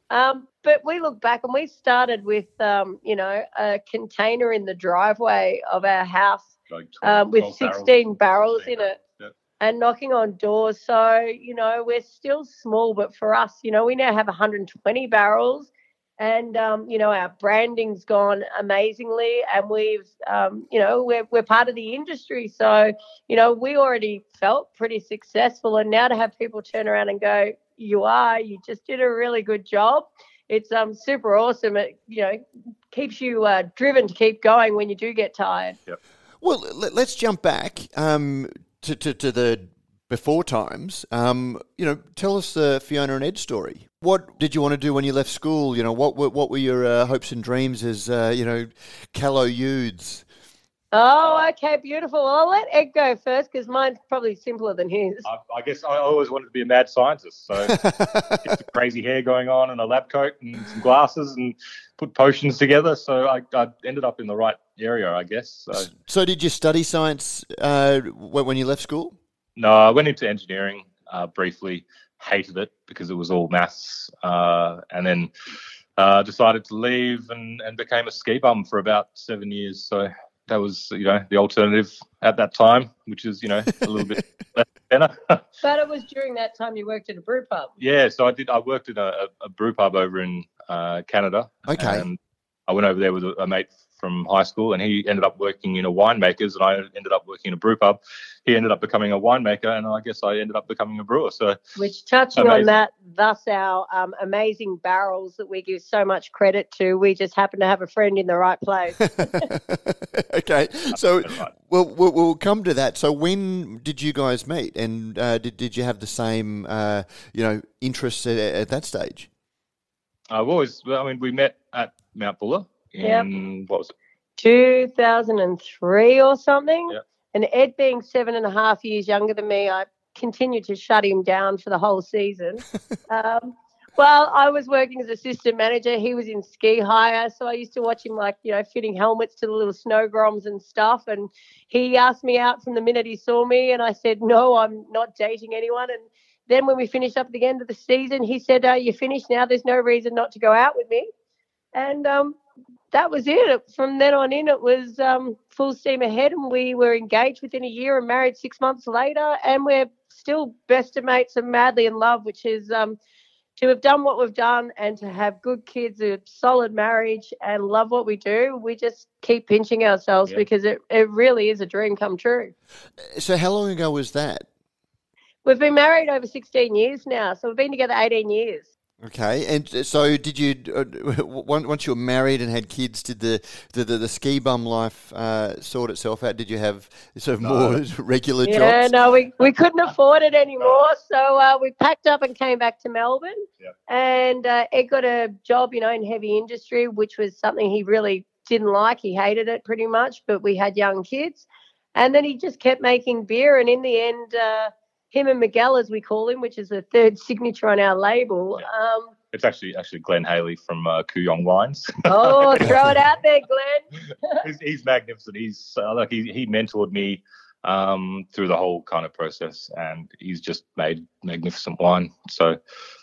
Um, but we look back and we started with um, you know a container in the driveway of our house Like 12 um, with 12 barrels. 16 barrels in it. Yep. And knocking on doors. So, you know, we're still small, but for us, you know, we now have 120 barrels and, um, you know, our branding's gone amazingly and we've, um, you know, we're, we're part of the industry. So, you know, we already felt pretty successful. And now to have people turn around and go, you are, you just did a really good job. It's um, super awesome. It, you know, keeps you uh, driven to keep going when you do get tired. Well, let, us jump back um, to, to, to the before times. Um, you know, tell us the Fiona and Ed story. What did you want to do when you left school? You know, what were, what were your uh, hopes and dreams as, uh, you know, callow youths? Oh, okay, beautiful. Well, I'll let Ed go first because mine's probably simpler than his. I, I guess I always wanted to be a mad scientist. So get some crazy hair going on and a lab coat and some glasses and put potions together. So I, I ended up in the right area, I guess. So so, did you study science uh, when when you left school? no, I went into engineering uh, briefly, hated it because it was all maths, uh, and then uh, decided to leave and, and became a ski bum for about seven years. So that was, you know, the alternative at that time, which is, you know, a little bit better. But it was during that time you worked at a brew pub. Yeah, so I did. I worked in a, a, a brew pub over in uh, Canada. Okay. And I went over there with a, a mate from high school, and he ended up working in a winemaker's, and I ended up working in a brew pub. He ended up becoming a winemaker, and I guess I ended up becoming a brewer. So Which, touching on that, thus our um, amazing barrels that we give so much credit to. We just happen to have a friend in the right place. okay, so right. we'll, we'll we'll come to that. So, when did you guys meet, and uh, did did you have the same uh, you know interests at, at that stage? I've always, well, I mean, we met at Mount Buller in what was it? 2003 or something. Yep. And Ed, being seven and a half years younger than me, I continued to shut him down for the whole season. um, well, I was working as assistant manager. He was in ski hire, so I used to watch him, like you know, fitting helmets to the little snow groms and stuff. And he asked me out from the minute he saw me, and I said, "No, I'm not dating anyone." And then when we finished up at the end of the season, he said, uh, "You're finished now. There's no reason not to go out with me." And um, that was it. From then on in, it was um, full steam ahead, and we were engaged within a year and married six months later, and we're still best of mates and madly in love, which is um, to have done what we've done and to have good kids, a solid marriage, and love what we do. We just keep pinching ourselves Yeah. because it, it really is a dream come true. So, how long ago was that? We've been married over 16 years now, so we've been together 18 years. Okay, and so did you? Uh, once you were married and had kids, did the the, the, the ski bum life uh, sort itself out? Did you have sort of more regular Yeah, jobs? Yeah, no, we, we couldn't afford it anymore. So uh, we packed up and came back to Melbourne. Yep. And uh, Ed got a job, you know, in heavy industry, which was something he really didn't like. He hated it pretty much, but we had young kids. And then he just kept making beer. And in the end, uh, him and Miguel, as we call him, which is the third signature on our label. Um, It's actually actually Glenn Haley from uh, Kooyong Wines. oh, throw it out there, Glenn. he's, he's magnificent. He's uh, like he, he mentored me um, through the whole kind of process, and he's just made magnificent wine. So